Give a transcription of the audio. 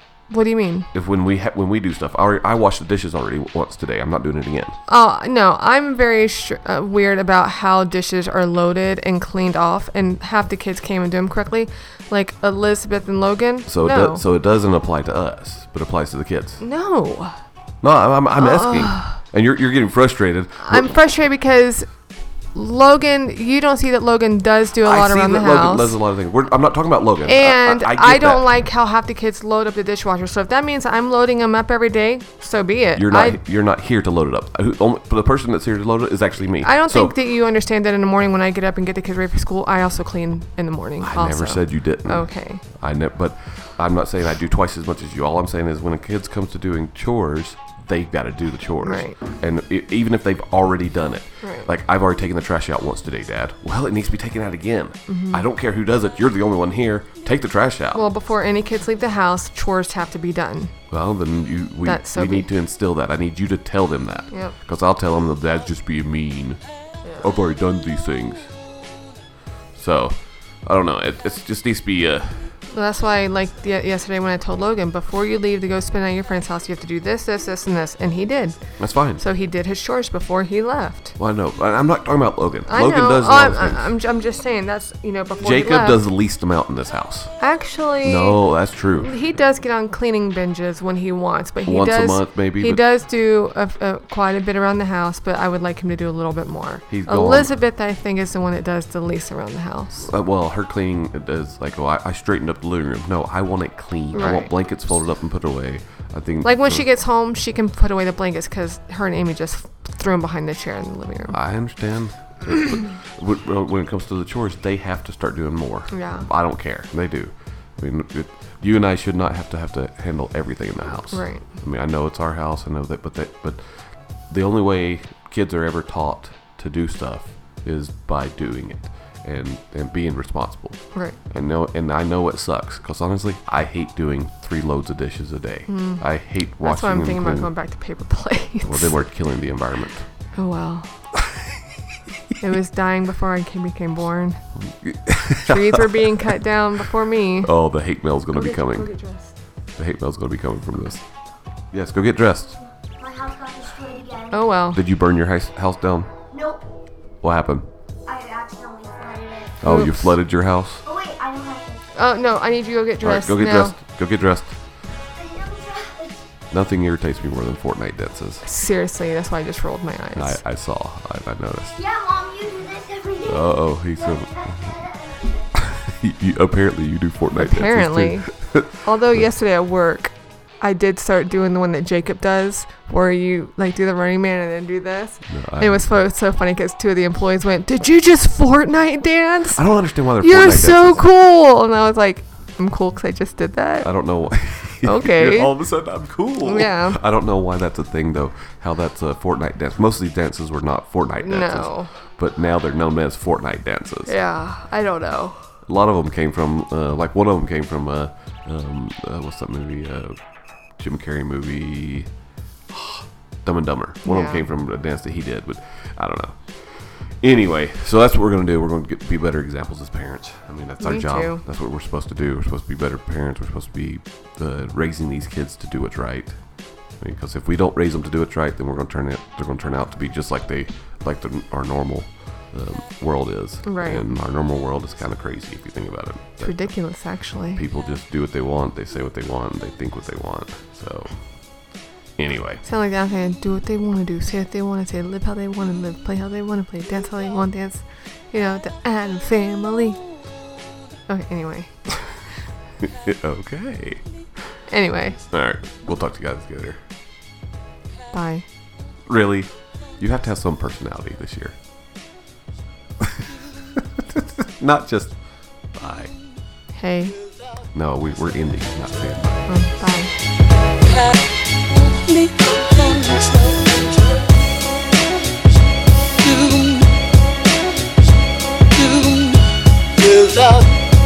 What do you mean? If when we ha- when we do stuff, I, already, I washed the dishes already once today. I'm not doing it again. Oh no, I'm very str- uh, weird about how dishes are loaded and cleaned off, and half the kids can't even do them correctly, like Elizabeth and Logan. So it no, does, so it doesn't apply to us, but applies to the kids. no, No, I'm, I'm, I'm asking, and you're, you're getting frustrated. I'm frustrated because Logan. You don't see that Logan does do a I lot see around the that house. Logan does a lot of things. We're, I'm not talking about Logan. I- I- And I, get don't that. like how half the kids load up the dishwasher. So if that means I'm loading them up every day, so be it. You're not I, you're not here to load it up. Who- only- the person that's here to load it is actually me. I don't So, think that you understand that in the morning when I get up and get the kids ready for school, I also clean in the morning. I also. never said you didn't. Okay. I ne- but I'm not saying I do twice as much as you. All I'm saying is when a kids comes to doing chores, they've got to do the chores. Right. And e even if they've already done it, Right. like I've already taken the trash out once today, Dad. Well, it needs to be taken out again. I don't care who does it. You're the only one here. Take the trash out. Mm-hmm. Well, before any kids leave the house, chores have to be done. Well, then you we, That's so we need be- to instill that. I need you to tell them that. Yep. Because I'll tell them that that's just being mean. I've already done these things. So, I don't know. It it's just needs to be. Uh, Well, that's why, like ye- yesterday when I told Logan, before you leave to go spend at your friend's house, you have to do this, this, this, and this, and he did. that's fine. So he did his chores before he left. well, I know. I- I'm not talking about Logan. I Logan know. does Oh, a lot I'm, of I'm, things. I'm, I'm just saying that's you know before he Jacob left. does the least amount in this house. actually. No, that's true. He does get on cleaning binges when he wants, but he Once a does. month, maybe, He but- does do a, a, quite a bit around the house, but I would like him to do a little bit more. He's gone. Elizabeth, I think, is the one that does the least around the house. Uh, well, her cleaning is like, oh, I, I straightened up the living room. No, I want it clean. I want Right. blankets folded up and put away. I think Like when so- she gets home, she can put away the blankets because her and Amy just threw them behind the chair in the living room. I understand. But when when it comes to the chores, they have to start doing more. Yeah. I don't care. They do. I mean, it, you and I should not have to have to handle everything in the house. Right. I mean, I know it's our house. I know that, but that, but the only way kids are ever taught to do stuff is by doing it and and being responsible. Right. And know, and I know it sucks because honestly, I hate doing three loads of dishes a day. I hate washing Hmm. That's why I'm and thinking about cleaning. going back to paper plates. Well, then we're killing the environment. oh well. it was dying before I came- became born. Trees were being cut down before me. Oh, the hate mail's gonna be coming. Go get dressed. The hate mail's gonna be coming from this. Yes, go get dressed. My house got destroyed again. Oh well. Did you burn your house, house down? Nope. What happened? I accidentally flooded it. Oh, you Oops. flooded your house. Oh, wait, I don't have Oh no, I need you to go get All right, dressed go get now. dressed. Go get dressed. to. Nothing irritates me more than Fortnite dances. Seriously, that's why I just rolled my I, eyes. I saw. I, I noticed. Yeah, Mom, you do this every day. Uh oh, he's so. you, you- apparently, you do Fortnite Apparently, dances too. although yesterday at work, I did start doing the one that Jacob does, where you like do the Running Man and then do this. No, I- And it was so, so funny because two of the employees went, "Did you just Fortnite dance? I don't understand why they're Fortnite You're so dances. cool!" And I was like, "I'm cool because I just did that." I don't know why. Okay. All of a sudden, I'm cool. Yeah. I don't know why that's a thing though. How that's a Fortnite dance. Most of these dances were not Fortnite dances. No. But now they're known as Fortnite dances. Yeah, I don't know. A lot of them came from, uh, like one of them came from, uh, um, uh, what's that movie? Uh, Jim Carrey movie, Dumb and Dumber. One of Yeah. them came from a dance that he did, but I don't know. Anyway, so that's what we're gonna do. We're gonna get, be better examples as parents. I mean, that's our Me job. too. That's what we're supposed to do. We're supposed to be better parents. We're supposed to be uh, raising these kids to do what's right. I mean, because if we don't raise them to do what's right, then we're gonna turn it. They're gonna turn out to be just like they, like the, our normal um, world is. Right. And our normal world is kind of crazy if you think about it. It's ridiculous, actually. People just do what they want. They say what they want. They think what they want. So, anyway. Sound like that saying, do what they want to do, say what they want to say, live how they want to live, play how they want to play, dance how they want to dance. You know, the Adam family. Okay, anyway. okay. Anyway, All right. We'll talk to you guys later. bye. Really? You have to have some personality this year. Not just bye. Hey, No, we, we're ending, not saying bye. um, bye. You don't